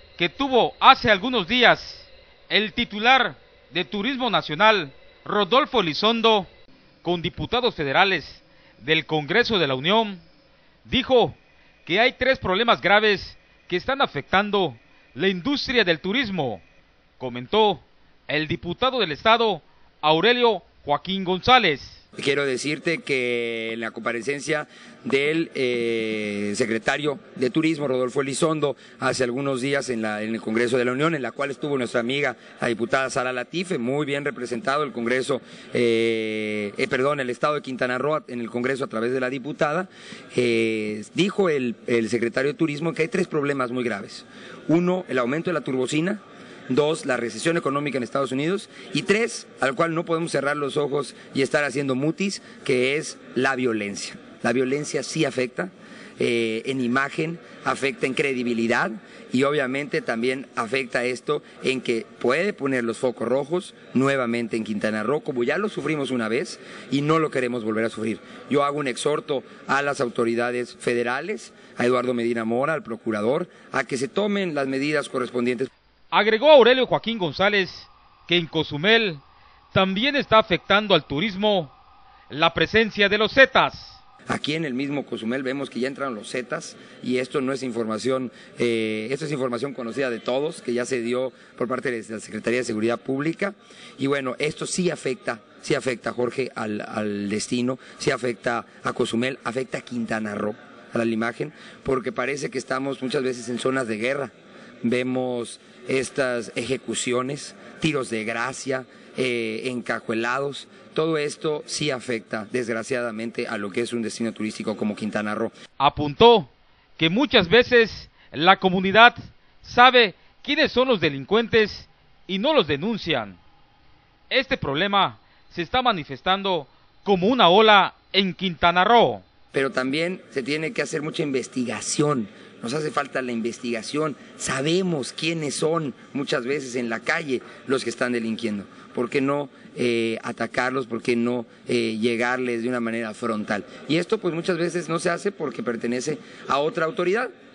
que tuvo hace algunos días el titular de Turismo Nacional, Rodolfo Elizondo, con diputados federales del Congreso de la Unión, dijo que hay tres problemas graves que están afectando la industria del turismo, comentó el diputado del Estado, Aurelio Joaquín González. Quiero decirte que en la comparecencia del eh, secretario de Turismo, Rodolfo Elizondo, hace algunos días en, la, en, el Congreso de la Unión, en la cual estuvo nuestra amiga, la diputada Sara Latife, muy bien representado el Congreso, eh, eh, perdón, el Estado de Quintana Roo en el Congreso a través de la diputada, dijo el, el secretario de Turismo que hay tres problemas muy graves. Uno, el aumento de la turbocina, dos, la recesión económica en Estados Unidos, y tres, al cual no podemos cerrar los ojos y estar haciendo mutis, que es la violencia. La violencia sí afecta eh, en imagen, afecta en credibilidad y obviamente también afecta esto en que puede poner los focos rojos nuevamente en Quintana Roo, como ya lo sufrimos una vez y no lo queremos volver a sufrir. Yo hago un exhorto a las autoridades federales, a Eduardo Medina Mora, al procurador, a que se tomen las medidas correspondientes. Agregó Aurelio Joaquín González que en Cozumel también está afectando al turismo la presencia de los Zetas. Aquí en el mismo Cozumel vemos que ya entraron los Zetas y esto no es información, eh, esto es información conocida de todos, que ya se dio por parte de la Secretaría de Seguridad Pública y bueno, esto sí afecta, sí afecta Jorge al, al destino, sí afecta a Cozumel, afecta a Quintana Roo, a la imagen, porque parece que estamos muchas veces en zonas de guerra, vemos estas ejecuciones, tiros de gracia, eh, encajuelados. Todo esto sí afecta, desgraciadamente, a lo que es un destino turístico como Quintana Roo. Apuntó que muchas veces la comunidad sabe quiénes son los delincuentes y no los denuncian. Este problema se está manifestando como una ola en Quintana Roo. Pero también se tiene que hacer mucha investigación nos hace falta la investigación, sabemos quiénes son muchas veces en la calle los que están delinquiendo. ¿Por qué no eh, atacarlos? ¿Por qué no eh, llegarles de una manera frontal? Y esto pues muchas veces no se hace porque pertenece a otra autoridad.